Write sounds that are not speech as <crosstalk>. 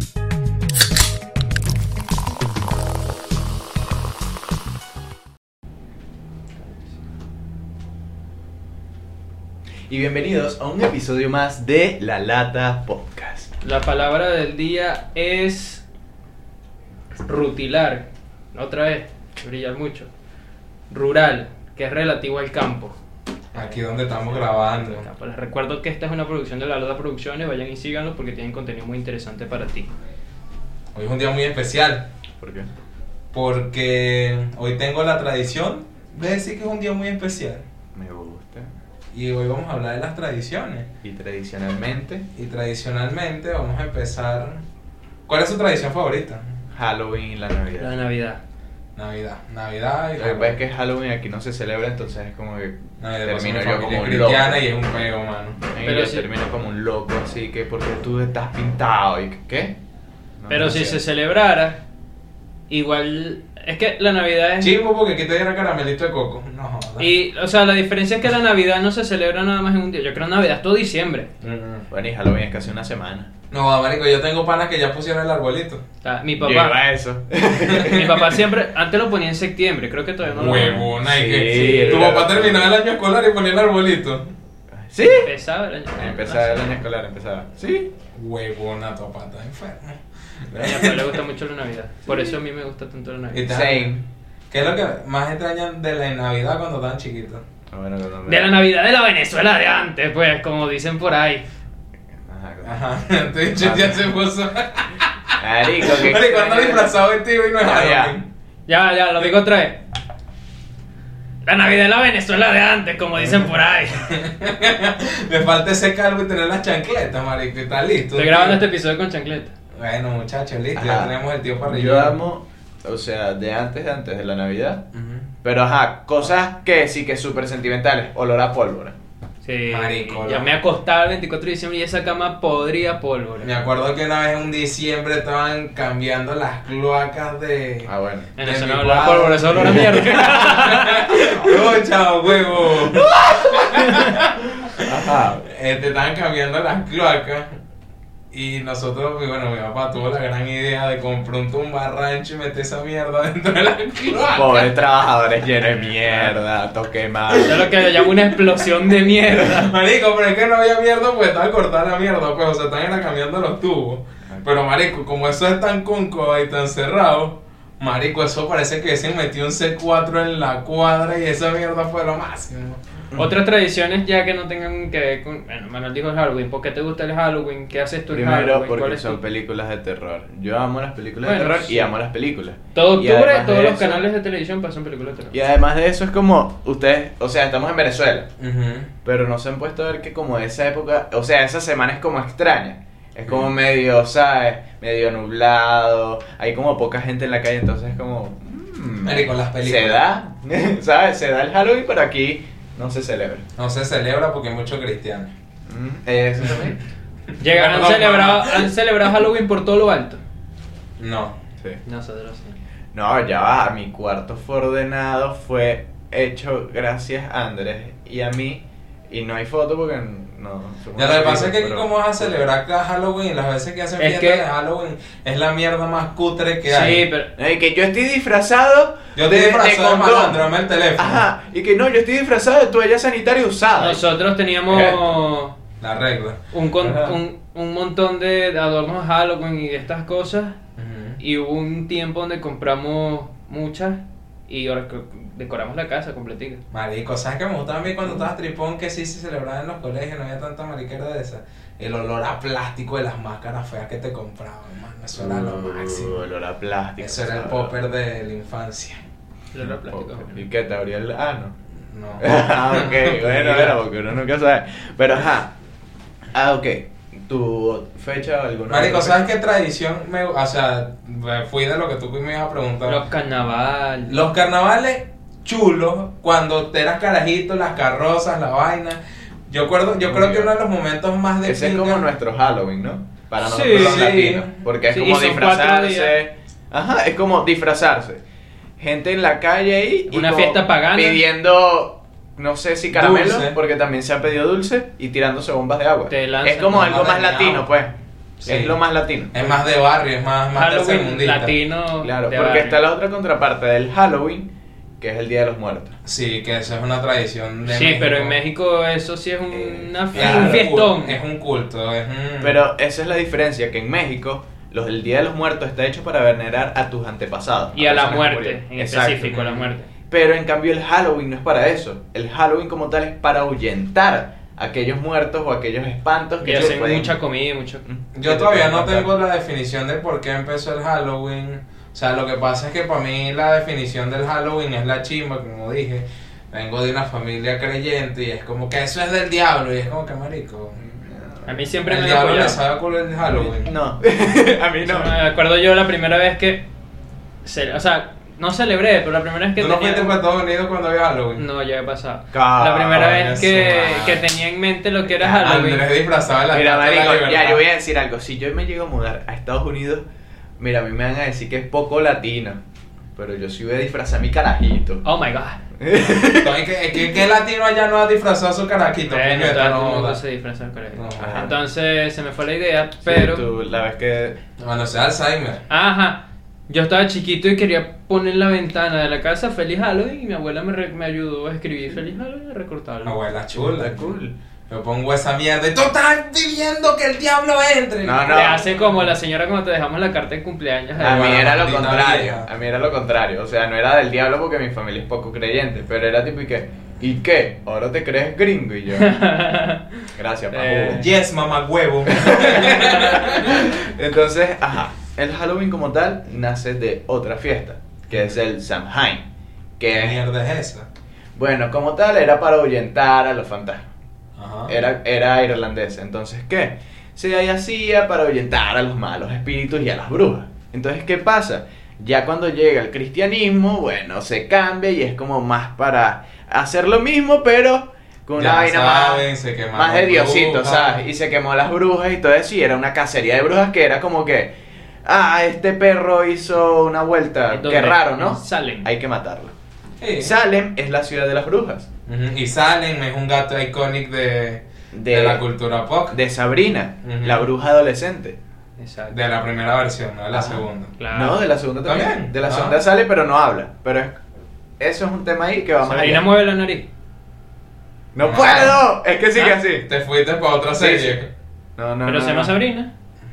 y bienvenidos a un episodio más de La Lata Podcast. La palabra del día es rutilar. Otra vez, brillar mucho. Rural, que es relativo al campo. Aquí donde estamos grabando. Al campo. Les recuerdo que esta es una producción de La Lata Producciones. Vayan y síganlos porque tienen contenido muy interesante para ti. Hoy es un día muy especial ¿Por qué? porque hoy tengo la tradición de decir que es un día muy especial. Me gusta. Y hoy vamos a hablar de las tradiciones. Y tradicionalmente, Y tradicionalmente vamos a empezar... ¿Cuál es su tradición favorita? Halloween y la Navidad. La Navidad. Navidad. Navidad y... Lo que pasa es que Halloween aquí no se celebra, entonces es como que Navidad pasa termino en yo familia como un loco. cristiana y es un pego, mano. Y Pero yo si- termino como un loco, así que porque tú estás pintado y que- qué. No, Pero no si sé. se celebrara, igual. Es que la Navidad es. Chivo porque aquí te dieron caramelito de coco. No jodas. Y, o sea, la diferencia es que la Navidad no se celebra nada más en un día. Yo creo que Navidad es todo diciembre. Mm. Bueno, y Halloween es casi una semana. No, marico, yo tengo panas que ya pusieron el arbolito. O sea, mi Yo iba papá. a <laughs> eso. <laughs> mi papá siempre. Antes lo ponía en septiembre. Creo que todavía no lo Huevona, y Sí, que... Tu claro. papá terminó el año escolar y ponía el arbolito. ¿Sí? Empezaba el año. eh, Empezaba el año escolar, empezaba. ¿Sí? Huevona, tu papá está enfermo. A mi papá le gusta mucho la Navidad. Por eso a mí me gusta tanto la Navidad. Y- Same. ¿Qué es lo que más extrañan de la Navidad cuando están chiquitos? Ah, bueno, no, no. De la Navidad de la Venezuela de antes, pues, como dicen por ahí. Ajá, claro. Ajá, <laughs> te dicho ya se puso. Marico, que <laughs> Marico, anda disfrazado de tío y no es Ah, ya. Halloween. Ya, ya, lo digo otra vez. La Navidad de la Venezuela de antes, como dicen por <laughs> ahí. Le falta ese calvo y tener las chancletas, marico, y está listo. Estoy grabando este episodio con chancleta. este- Bueno, muchachos, listo, Ajá. ya tenemos el tío para Yo amo, o sea, de antes de antes de la Navidad. Pero ajá, cosas que sí que súper sentimentales. Olor a pólvora. Sí. Marico, ya no. me acostaba el 24 de diciembre y esa cama podría pólvora. Me acuerdo que una vez en diciembre estaban cambiando las cloacas de. Ah, bueno. En de eso mi no hablaba cuadro. pólvora, eso olor a mierda. <laughs> ¡Oh, chao, huevo! Ajá. Eh, te estaban cambiando las cloacas y nosotros, y bueno, mi papá tuvo la gran idea de comprar un tumbarrancho y meter esa mierda <laughs> dentro de las cloacas. Pobres trabajadores llenos de mierda, toque Eso es mal. lo que yo llamo una explosión de mierda. Marico, pero es que no había mierda porque estaba cortada la mierda, pues, o sea, están era cambiando los tubos. Pero marico, como eso es tan cóncavo y tan cerrado, marico, eso parece que se metió un C4 en la cuadra y esa mierda fue lo máximo. Otras tradiciones ya que no tengan que ver con... Bueno, Manuel dijo el Halloween. ¿Por qué te gusta el Halloween? ¿Qué haces tú en Primero Halloween? ¿Cuál porque es son tu- películas de terror. Yo amo las películas de Bueno, terror sí. y amo las películas. Todo Y octubre además todos de los eso- canales de televisión pasan películas de terror. Y además de eso es como, ustedes, o sea, estamos en Venezuela. Ujú. Pero no se han puesto a ver que como esa época, o sea, esa semana es como extraña. Es Mm. como medio, ¿sabes? Medio nublado. Hay como poca gente en la calle, entonces es como... mm, Marico, las películas. Se da, <laughs> ¿sabes? Se da el Halloween, pero aquí no se celebra. No se celebra porque hay muchos cristianos. Mm, Eh, Eso también. Llegan, han, Perdón, celebrado, mamá. han celebrado Halloween por todo lo alto. No. <laughs> Sí. Nosotros sí. No, ya va. Mi cuarto fue ordenado, fue hecho gracias a Andrés y a mí. Y no hay foto porque no... somos Ya lo que pasa es que aquí pero- como vas a celebrar acá Halloween, las veces que hacen Es fiestas que- de Halloween es la mierda más cutre que hay. Sí, pero... No, y que yo estoy disfrazado Yo te disfrazado de condón. malandro, dame el teléfono. Ajá, y que no, yo estoy disfrazado de toalla sanitaria usada. Nosotros teníamos... La regla. un, con- Ajá. un, un montón de adornos de Halloween y de estas cosas. Y hubo un tiempo donde compramos muchas y ahora co- decoramos la casa completita. Marico, ¿sabes qué me gustaba a mí cuando estabas tripón? Que sí se celebraba en los colegios, no había tanta mariquera de esa. El olor a plástico de las máscaras feas que te compraban, mano. Eso era lo Uh, máximo. olor a plástico. Eso era el ¿sabes? popper de la infancia. Flor de plástico. ¿Y qué? ¿Te abría el ano? No. <laughs> ah, ok, bueno, era porque uno nunca sabe. Pero ajá. Ah, ok. ¿Tu fecha o alguna? Marico, otra ¿sabes qué tradición me O sea, me fui de lo que tú me ibas a preguntar. Los carnavales. Los carnavales chulos, cuando te eras carajito, las carrozas, la vaina. Yo acuerdo, yo Muy creo que bien. uno de los momentos más de fecha? Ese es pinga- como nuestro Halloween, ¿no? Para Sí, nosotros los sí. latinos. Porque es Sí, y como son cuatro días. disfrazarse. Ajá, es como disfrazarse. Gente en la calle ahí. y Una como fiesta pagana. Pidiendo. No sé si caramelo, Dulce. porque también se ha pedido dulce y tirándose bombas de agua. Te lanzan es como una algo más bomba de latino, agua. pues. Sí. Es lo más latino. Es más de barrio, es más, más Halloween tercermundista. latino. Claro, de porque barrio. está la otra contraparte del Halloween, que es el Día de los Muertos. Sí, que eso es una tradición de Sí, pero en México eso sí es una, Es Claro. un un fiestón. culto, Es un culto, es Mm. un... Pero esa es la diferencia, que en México los, el Día de los Muertos está hecho para venerar a tus antepasados. Y a personas la que muerte, murieron. en Exacto. específico, a la muerte. Pero en cambio el Halloween no es para eso. El Halloween como tal es para ahuyentar a aquellos muertos o aquellos espantos Y que se hacen pueden... ¿Mm? mucha comida y mucho. que Yo te todavía pueden no matar. tengo la definición de por qué empezó el Halloween. O sea, lo que pasa es que para mí la definición del Halloween es la chimba, como dije. Vengo de una familia creyente y es como que eso es del diablo y es como que marico. A mí siempre el me diablo le apoyaron. sabe a culo el Halloween. No, <laughs> a mí no. Me acuerdo yo la primera vez que. ce- o sea, no celebré, pero la primera vez que ¿Tú no tenía- fuiste para Estados Unidos cuando había Halloween? No, ya he pasado. Coño, la primera vez que, su que madre. tenía en mente lo que era Halloween. Andrés disfrazado de la Mira, Estatua de la marico, ya Libertad. yo voy a decir algo. Si yo me llego a mudar a Estados Unidos, mira, a mí me van a decir que es poco latino. Pero yo sí voy a disfrazar mi carajito. Oh my god. Entonces, ¿qué- qué- qué latino allá no ha disfrazado su carajito? Bueno, puñeta? todo el No, mundo joda. se disfraza del colegio. No. Ajá. Entonces se me fue la idea, Sí, pero. tú, la vez que Bueno, sea Alzheimer. Ajá. Yo estaba chiquito y quería poner en la ventana de la casa Feliz Halloween y mi abuela me, re- me ayudó a escribir Feliz Halloween y a Ah, recortarlo. Abuela chula. Está cool. Yo pongo esa mierda y tú estás pidiendo que el diablo entre. No, no. Te hace como la señora cuando te dejamos la carta de cumpleaños. A mí Bueno, era lo maldita contrario, vieja. a mí era lo contrario, o sea, no era del diablo porque mi familia es poco creyente, pero era tipo y que, ¿y qué? Ahora te crees gringo y yo. Gracias, papu. Eh. Yes, mamá <laughs> huevo. Entonces, ajá, el Halloween como tal nace de otra fiesta, que es el Samhain, ¿Qué que es, mierda es esa? bueno, como tal era para ahuyentar a los fantasmas. Ajá. Era, era irlandesa. Entonces, ¿qué? Se hacía para ahuyentar a los malos espíritus y a las brujas. Entonces, ¿qué pasa? Ya cuando llega el cristianismo, bueno, se cambia y es como más para hacer lo mismo, pero con una Ya vaina saben, más, se quemaron más de Diosito, brujas. ¿sabes? Y se quemó las brujas y todo eso, y era una cacería de brujas que era como que, ah, este perro hizo una vuelta, ¿Dónde? Ah, qué raro, ¿no? Salen. Hay que matarlo. Sí. Salem es la ciudad de las brujas, Ujú, Y Salem es un gato icónico de, de, De- la cultura pop. De, de Sabrina, Ujú. la bruja adolescente. Exacto. la primera versión, no de la Ajá. segunda. Claro. No, de la segunda también. También. De la Ah. segunda sale, pero no habla. Pero es- eso es un tema ahí que vamos a Sabrina mueve la nariz. ¡No puedo! Es que sigue Ah. así. Te fuiste para otra Sí, serie. sí. No, no, pero no, se llama no. Sabrina.